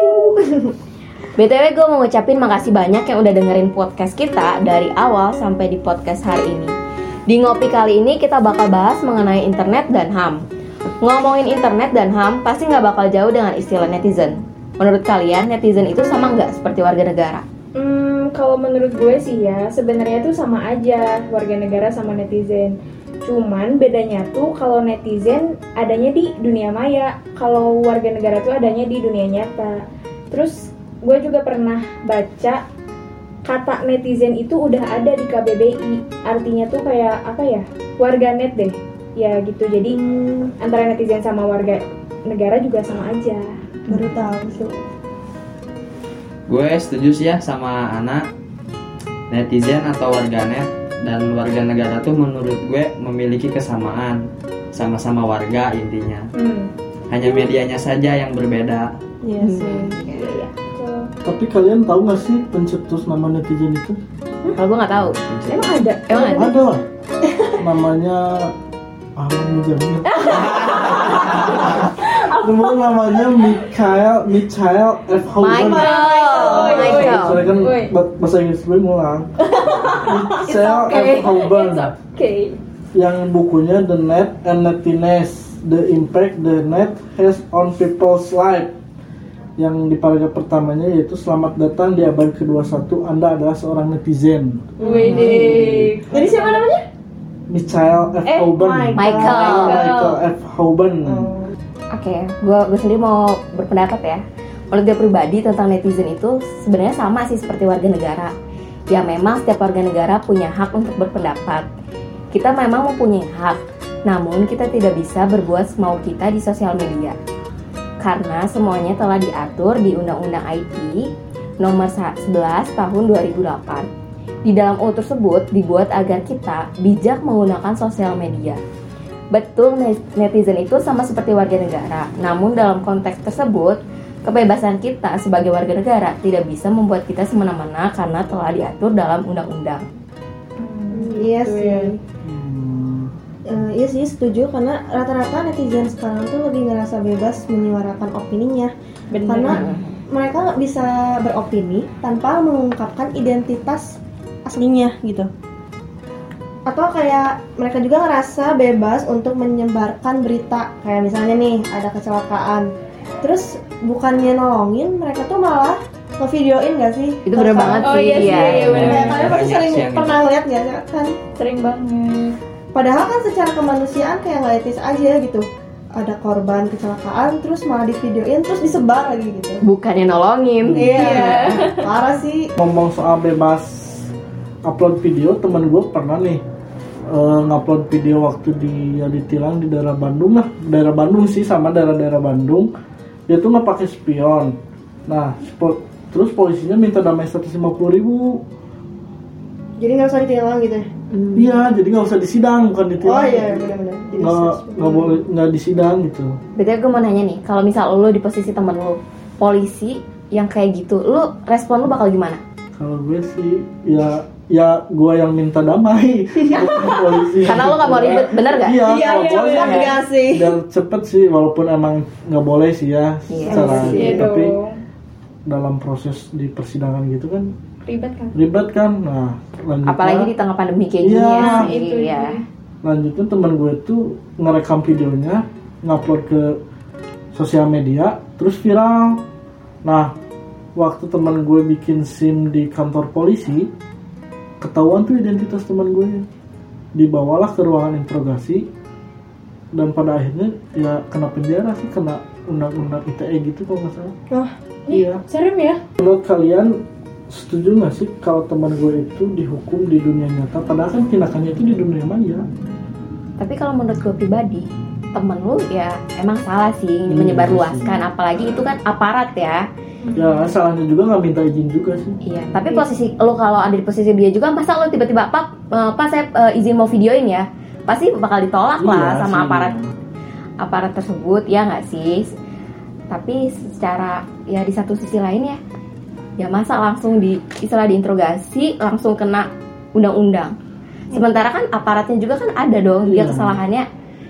BTW gue mau ngucapin makasih banyak yang udah dengerin podcast kita dari awal sampai di podcast hari ini. Di Ngopi kali ini kita bakal bahas mengenai internet dan HAM Ngomongin internet dan HAM pasti nggak bakal jauh dengan istilah netizen. Menurut kalian netizen itu sama nggak seperti warga negara? Hmm, kalau menurut gue sih ya, sebenarnya tuh sama aja warga negara sama netizen. Cuman bedanya tuh kalau netizen adanya di dunia maya, kalau warga negara tuh adanya di dunia nyata. Terus gue juga pernah baca kata netizen itu udah ada di KBBI. Artinya tuh kayak apa ya? Warga net deh. Ya gitu. Jadi antara netizen sama warga negara juga sama aja. baru tahu tuh Gue setuju sih ya sama anak netizen atau warganet dan warga negara tuh menurut gue memiliki kesamaan sama-sama warga intinya. Hmm. Hanya medianya saja yang berbeda. iya sih Iya, iya. Betul. Tapi kalian tahu nggak sih pencetus nama netizen itu? Kalau gue nggak tahu Emang ada? Emang ada? Ada. Namanya Ahmad Mujahid. Kemudian namanya Michael Michael F. Housen. Michael Soalnya kan bahasa Inggris gue ngulang. Michael. F. Housen. Oke. Yang bukunya The Net and Nettiness, The Impact the Net Has on People's Life. Yang di paragraf pertamanya yaitu Selamat datang di abad ke-21 Anda adalah seorang netizen Wih. Jadi siapa namanya? Michael F. Eh, Houben Michael. Michael F. Houben Oke, gue gue sendiri mau berpendapat ya. Menurut gue pribadi tentang netizen itu sebenarnya sama sih seperti warga negara. Ya memang setiap warga negara punya hak untuk berpendapat. Kita memang mempunyai hak, namun kita tidak bisa berbuat semau kita di sosial media. Karena semuanya telah diatur di Undang-Undang IT nomor 11 tahun 2008. Di dalam UU tersebut dibuat agar kita bijak menggunakan sosial media. Betul net- netizen itu sama seperti warga negara. Namun dalam konteks tersebut, kebebasan kita sebagai warga negara tidak bisa membuat kita semena-mena karena telah diatur dalam undang-undang. iya Gitu sih ya. Hmm, Eh, iya sih setuju karena rata-rata netizen sekarang tuh lebih ngerasa bebas menyuarakan opininya Bener. karena mereka nggak bisa beropini tanpa mengungkapkan identitas aslinya gitu atau kayak mereka juga ngerasa bebas untuk menyebarkan berita kayak misalnya nih ada kecelakaan terus bukannya nolongin mereka tuh malah ngevideoin gak sih Itu bener banget Oh, sih. iya sih, iya. iya, bener. Kayak kalian pasti sering yang pernah lihat ya kan Sering banget. Padahal kan secara kemanusiaan kayak nggak etis aja gitu. Ada korban kecelakaan terus malah divideoin terus disebar lagi gitu. Bukannya nolongin. Iya, parah sih. ngomong soal bebas upload video temen gue pernah nih eh, ngupload video waktu dia ditilang di daerah Bandung lah daerah Bandung sih sama daerah-daerah Bandung dia tuh nggak pakai spion nah spo- terus polisinya minta damai 150 ribu Jadi nggak usah ditilang gitu. ya? iya jadi nggak usah disidang bukan ditilang Oh iya benar-benar. Nggak boleh nggak disidang gitu Betul gue mau nanya nih, kalau misal lu di posisi temen lu, polisi yang kayak gitu, lu respon lu bakal gimana? kalau gue sih ya ya gue yang minta damai polisi Karena lu nggak mau ribet, bener gak? iya Iya, iya, gue sih biar cepet sih walaupun emang nggak boleh sih ya Iya secara. Iya tapi dong. dalam proses di persidangan gitu kan Ribet kan? ribet kan nah lanjutnya Apalagi di tengah pandemi kayak gini Iya, ya. itu Iya. lanjutnya teman gue tuh ngerekam videonya ngupload ke sosial media terus viral nah waktu teman gue bikin sim di kantor polisi ketahuan tuh identitas teman gue. Dibawalah ke ruangan interogasi dan pada akhirnya ya kena penjara sih kena undang-undang ITE gitu kalau nggak salah. Wah, iya. Serem ya? menurut kalian setuju nggak sih kalau teman gue itu dihukum di dunia nyata? Padahal kan tindakannya itu di dunia maya. Tapi kalau menurut gue pribadi, temen lu ya emang salah sih Iya menyebarluaskan, apalagi itu kan aparat ya. ya salahnya juga nggak minta izin juga sih Iya. Tapi posisi lu kalau ada di posisi dia juga, masa lu tiba-tiba pak, eh, pak saya eh, izin mau videoin ya, pasti bakal ditolak lah Iya sama sih. aparat aparat tersebut ya nggak sih? Tapi secara ya di satu sisi lain ya, ya masa langsung di istilah diinterogasi langsung kena undang-undang. Sementara kan aparatnya juga kan ada dong dia Iya. kesalahannya